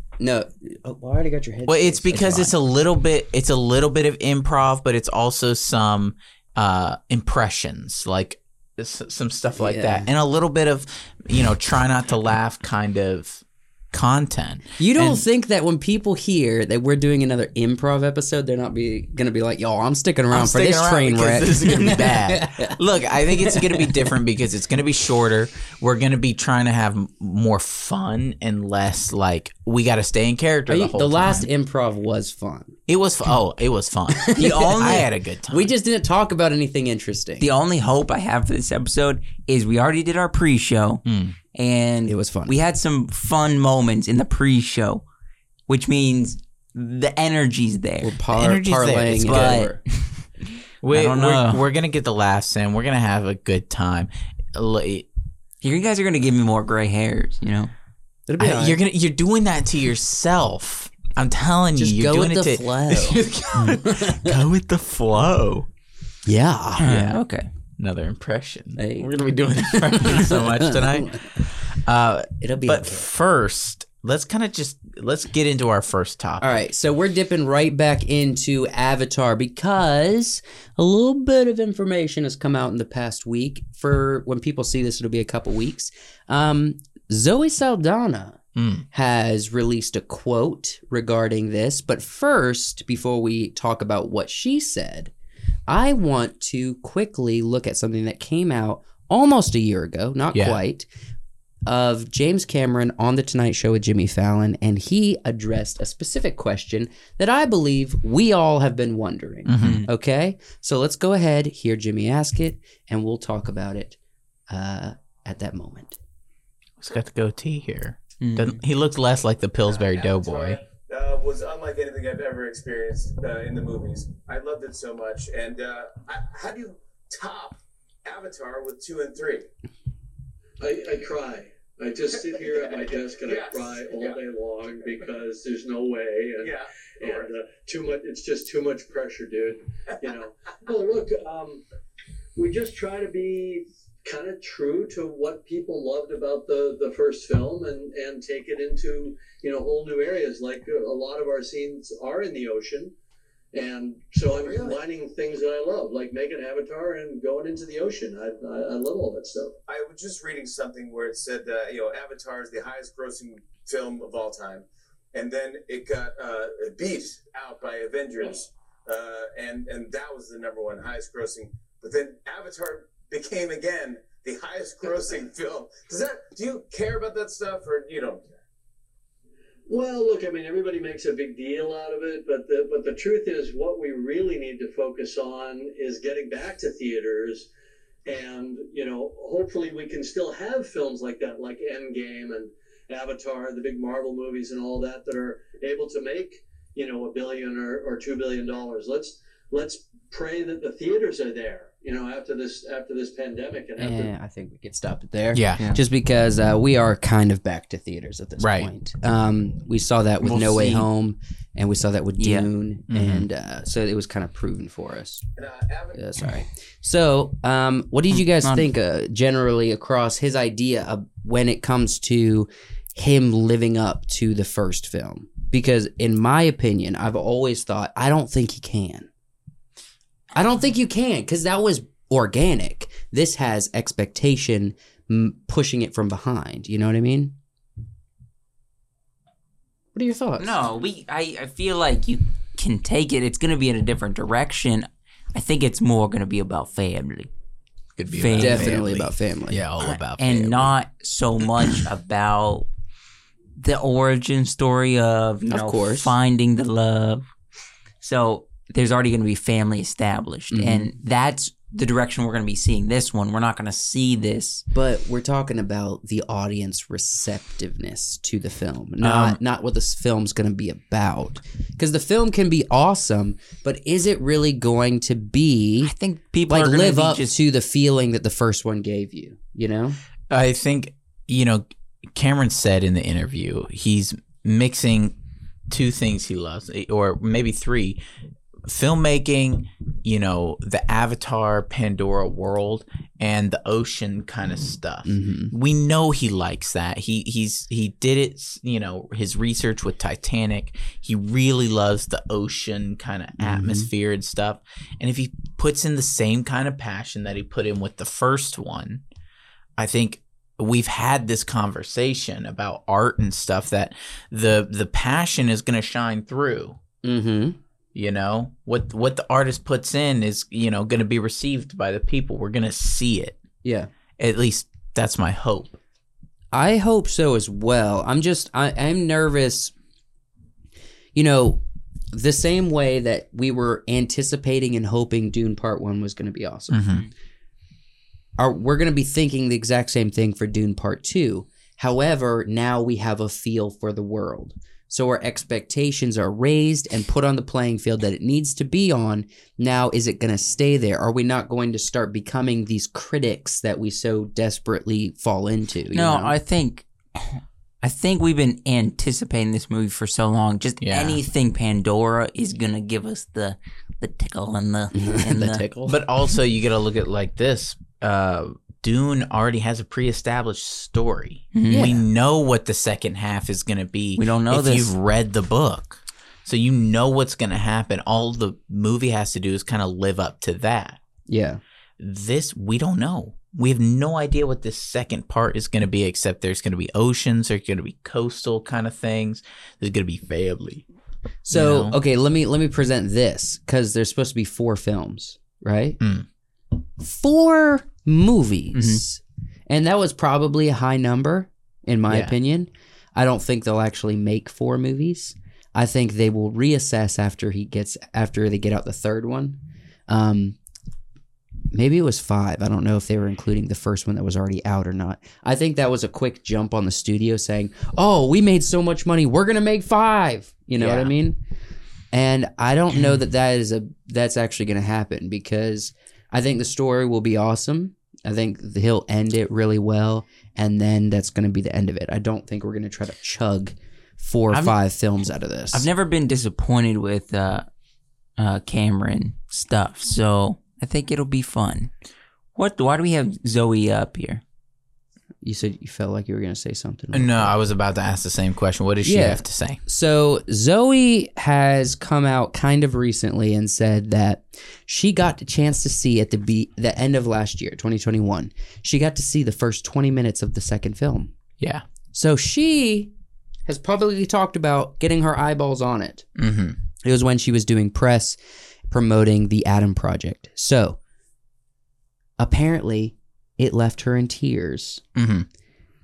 no, oh, well, I already got your head. Well, it's because it's a little bit it's a little bit of improv, but it's also some uh impressions, like s- some stuff like Yeah. that, and a little bit of you know try not to laugh kind of content. you don't and- think that when people hear that we're doing another improv episode, they're not be going to be like, "Yo, I'm sticking around I'm for this sticking around train because wreck." This is gonna be bad. Look, I think it's gonna be different because it's gonna be shorter. We're gonna be trying to have m- more fun and less like we got to stay in character. Are the you- whole the last time. improv was fun. it was fu- oh, it was fun. The only- I had a good time. We just didn't talk about anything interesting. The only hope I have for this episode is we already did our pre-show, Mm. and Hmm. It was fun. We had some fun moments in the pre-show, which means the energy's there. we're par- energy's there. It's parlaying it good. over. We, I don't know. We're, we're gonna get the laughs in. We're gonna have a good time. L- eh, I- You guys are gonna give me more gray hairs, you know. It'll be all right. You're gonna you're doing that to yourself. I'm telling Just you, you're go doing with it the to flow. go with the flow. yeah. Yeah. Okay. Another impression. Hey. We're gonna be doing impressions so much tonight. Uh, It'll be but okay. first, let's kind of just let's get into our first topic. All right, so we're dipping right back into Avatar because a little bit of information has come out in the past week. For when people see this, it'll be a couple weeks. Um, Zoe Saldana Mm. has released a quote regarding this. But first, before we talk about what she said, I want to quickly look at something that came out almost a year ago, not Yeah. quite, of James Cameron on The Tonight Show with Jimmy Fallon. And he addressed a specific question that I believe we all have been wondering. Mhm. Okay? So let's go ahead, hear Jimmy ask it, and we'll talk about it uh, at that moment. He's got the goatee here. Mm. Doesn't, Mm-hmm. he looks less like the Pillsbury Doughboy. Uh, was unlike anything I've ever experienced uh, in the movies. I loved it so much. And uh, I, how do you top Avatar with two and three? I, I cry. I just sit here at my desk and Yes. I cry all Yeah. day long because there's no way and, Yeah. and uh, too much. It's just too much pressure, dude. You know. oh, look, um, we just try to be kind of true to what people loved about the the first film and and take it into you know whole new areas. Like uh, a lot of our scenes are in the ocean. And so I'm combining things that I love, like making Avatar and going into the ocean. I, I, I love all that stuff. I was just reading something where it said that you know Avatar is the highest grossing film of all time, and then it got uh, beat out by Avengers, uh, and and that was the number one highest grossing. But then Avatar became again the highest grossing film. Does that do you care about that stuff or you don't? Well, look, I mean, everybody makes a big deal out of it, but the but the truth is, what we really need to focus on is getting back to theaters, and you know, hopefully, we can still have films like that, like Endgame and Avatar, the big Marvel movies, and all that, that are able to make you know a billion or, or two billion dollars. Let's let's pray that the theaters are there, you know, after this after this pandemic and after Eh, I think we could stop it there. Yeah. Yeah. Just because uh, we are kind of back to theaters at this Right. point. Um, we saw that with We'll No Way see. Home, and we saw that with Yeah. Mm-hmm. Dune, Mhm. and uh, so it was kind of proven for us. And, uh, Avatar, Yeah, sorry. So, um, what did you guys None. think uh, generally across his idea of when it comes to him living up to the first film? Because, in my opinion, I've always thought I don't think he can. I don't think you can because that was organic. This has expectation m- pushing it from behind. You know what I mean? What are your thoughts? No, we. I, I feel like you can take it. It's going to be in a different direction. I think it's more going to be about family Could be Family. definitely about family. Yeah, all about and family. not so much about the origin story of you Of know course. finding the love. So there's already going to be family established, Mhm. and that's the direction we're going to be seeing this one. We're not going to see this. But we're talking about the audience receptiveness to the film, not Um, not what this film's going to be about. Because the film can be awesome, but is it really going to be I think people like are going to live be up just to the feeling that the first one gave you? You know, I think you know Cameron said in the interview he's mixing two things he loves eh, or maybe three filmmaking you know the avatar pandora world and the ocean kind of stuff mm-hmm. we know he likes that he he's he did it you know his research with titanic he really loves the ocean kind of atmosphere and stuff and if he puts in the same kind of passion that he put in with the first one i think we've had this conversation about art and stuff that the the passion is going to shine through Mm-hmm. you know what what the artist puts in is you know going to be received by the people we're going to see it yeah. at least that's my hope I hope so as well. I'm just I, I'm nervous. You know, the same way that we were anticipating and hoping Dune Part One was going to be awesome. are we're going to be thinking the exact same thing for Dune Part 2. However, now we have a feel for the world. So our expectations are raised and put on the playing field that it needs to be on. Now is it going to stay there? Are we not going to start becoming these critics that we so desperately fall into? you No, know? I think I think we've been anticipating this movie for so long. Just Yeah. anything Pandora is gonna give us the the tickle and the and the, tickle. But also, you got to look at it like this. Uh, Dune already has a pre-established story. Mhm. We know what the second half is going to be. We don't know if this. you've read the book, so you know what's going to happen. All the movie has to do is kind of live up to that. yeah. This we don't know. We have no idea what this second part is going to be, except there's going to be oceans, there's going to be coastal kind of things, there's going to be family. So, You know? okay, let me let me present this cuz there's supposed to be four films, right? Mm. Four movies. And that was probably a high number in my Mm-hmm. Yeah. opinion. I don't think they'll actually make four movies. I think they will reassess after he gets after they get out the third one. Um Maybe it was five. I don't know if they were including the first one that was already out or not. I think that was a quick jump on the studio saying, "Oh, we made so much money, we're gonna make five. You know what I Yeah. mean? And I don't know that that is a that's actually gonna happen because I think the story will be awesome. I think th- he'll end it really well, and then that's gonna be the end of it. I don't think we're gonna try to chug 4 or I've- five films out of this. I've never been disappointed with uh, uh, Cameron stuff, so I think it'll be fun. What? Why do we have Zoe up here? you said you felt like you were gonna say something. No, I was about to ask the same question. What does she Yeah. have to say? So Zoe has come out kind of recently and said that she got the chance to see at the be- the end of last year, 2021. She got to see the first 20 minutes of the second film. Yeah. So she has publicly talked about getting her eyeballs on it. Mm-hmm. It was when she was doing press promoting the Adam Project. So apparently, it left her in tears. Mm-hmm.